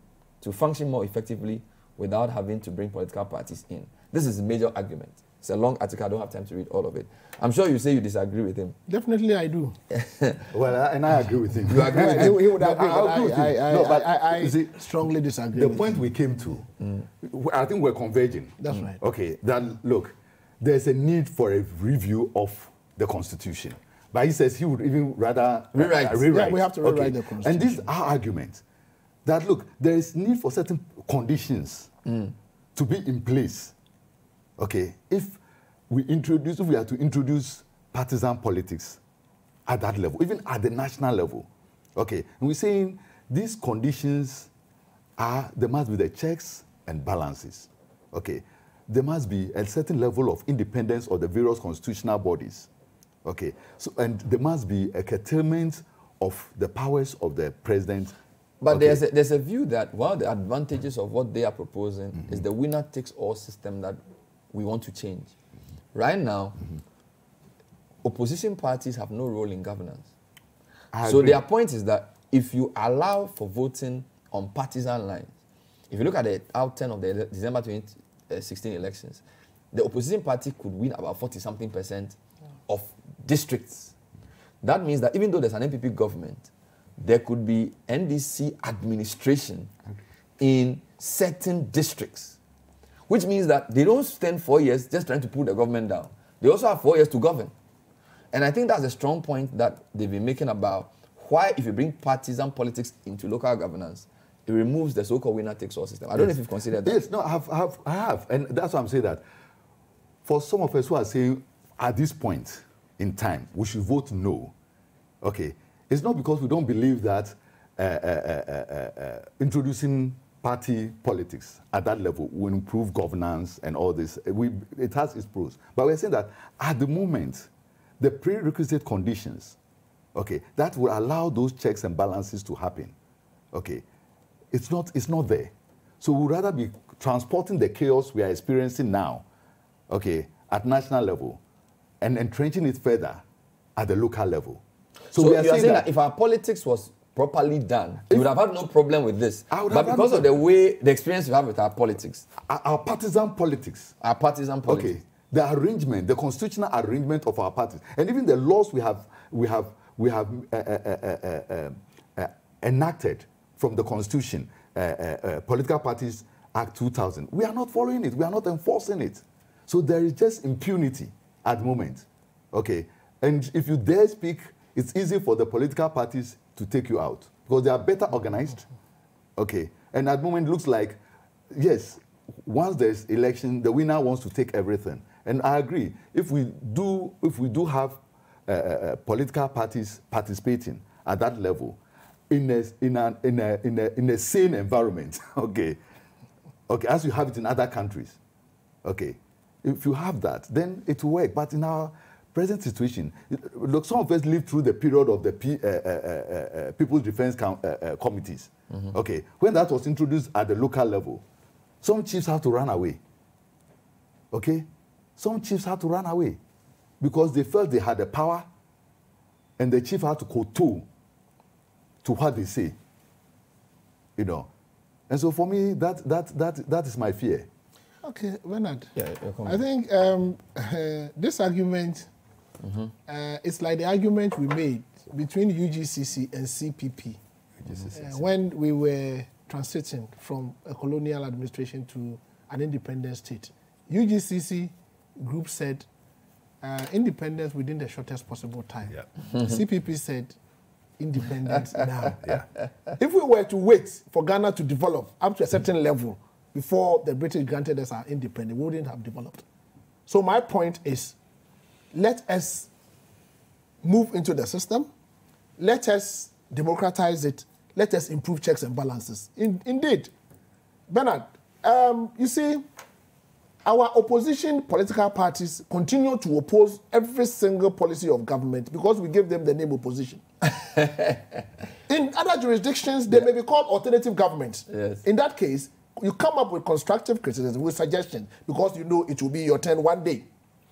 to function more effectively without having to bring political parties in. This is a major argument. It's a long article. I don't have time to read all of it. I'm sure you say you disagree with him. Definitely, I do. Well, I- and I agree with him. You agree with him? he would No, agree, I but agree with I. I, No, but I, I you see, strongly disagree. the with point you. we came to, mm. I think we're converging. That's right. Okay, that look, there's a need for a review of the constitution. But he says he would even rather Rewrite. uh, rewrite. Yeah, we have to rewrite the constitution. And this is our argument that look, there is need for certain conditions to be in place. Okay, if we introduce, if we are to introduce partisan politics at that level, even at the national level, okay, and we're saying these conditions are there must be the checks and balances. Okay, there must be a certain level of independence of the various constitutional bodies. Okay, so and there must be a curtailment of the powers of the president. But Okay. there's, a, there's a view that one of the advantages of what they are proposing mm-hmm. is the winner takes all system that we want to change. Right now, mm-hmm. opposition parties have no role in governance. I so agree. their point is that if you allow for voting on partisan lines, if you look at the outturn of the December 2016 uh, elections, the opposition party could win about 40 something percent of districts. That means that even though there's an NPP government, there could be NDC administration in certain districts, which means that they don't spend four years just trying to pull the government down. They also have four years to govern. And I think that's a strong point that they've been making about why, if you bring partisan politics into local governance, it removes the so-called winner takes all system. I don't know if you've considered that. Yes, no, I have, I have, I have. And that's why I'm saying that for some of us who are saying at this point in time, we should vote no, okay, it's not because we don't believe that uh, uh, uh, uh, uh, introducing party politics at that level will improve governance and all this. We, it has its pros. But we're saying that at the moment, the prerequisite conditions, okay, that will allow those checks and balances to happen, okay, it's not, it's not there. So we'd rather be transporting the chaos we are experiencing now, okay, at national level, and entrenching it further at the local level. So, we you are saying that, if our politics was properly done, you would have had no problem with this. I would But have because of the way, the experience you have with our politics, our, our partisan politics, our partisan politics, okay, the arrangement, the constitutional arrangement of our parties, and even the laws we have, we have, we have uh, uh, uh, uh, uh, uh, enacted from the constitution, uh, uh, uh, Political Parties Act 2000, we are not following it. We are not enforcing it. So there is just impunity at the moment. Okay, and if you dare speak, it's easy for the political parties to take you out because they are better organized. Okay, and at the moment it looks like, yes, once there's election, the winner wants to take everything. And I agree. If we do, if we do have uh, uh, uh, political parties participating at that level, in a, in a, in a, in a, in a sane environment, okay, okay, as you have it in other countries, okay, if you have that, then it will work. But in our present situation, it- look, some of us lived through the period of the P, uh, uh, uh, People's Defense Com- uh, uh, Committees. Okay, when that was introduced at the local level, some chiefs had to run away. Okay, some chiefs had to run away because they felt they had the power, and the chief had to kowtow to what they say. You know, and so for me, that that that that is my fear. Okay, Bernard. Yeah. I think um, this argument Mm-hmm. uh, it's like the argument we made between UGCC and CPP uh, when we were transiting from a colonial administration to an independent state. UGCC group said uh, independence within the shortest possible time. Yeah. CPP said independence now. If we were to wait for Ghana to develop up to a certain level before the British granted us our independence, we wouldn't have developed. So my point is, let us move into the system, let us democratize it, let us improve checks and balances. In, indeed, Bernard, um, you see, our opposition political parties continue to oppose every single policy of government because we gave them the name opposition. In other jurisdictions, they may be called alternative governments. Yes. In that case, you come up with constructive criticism, with suggestions, because you know it will be your turn one day.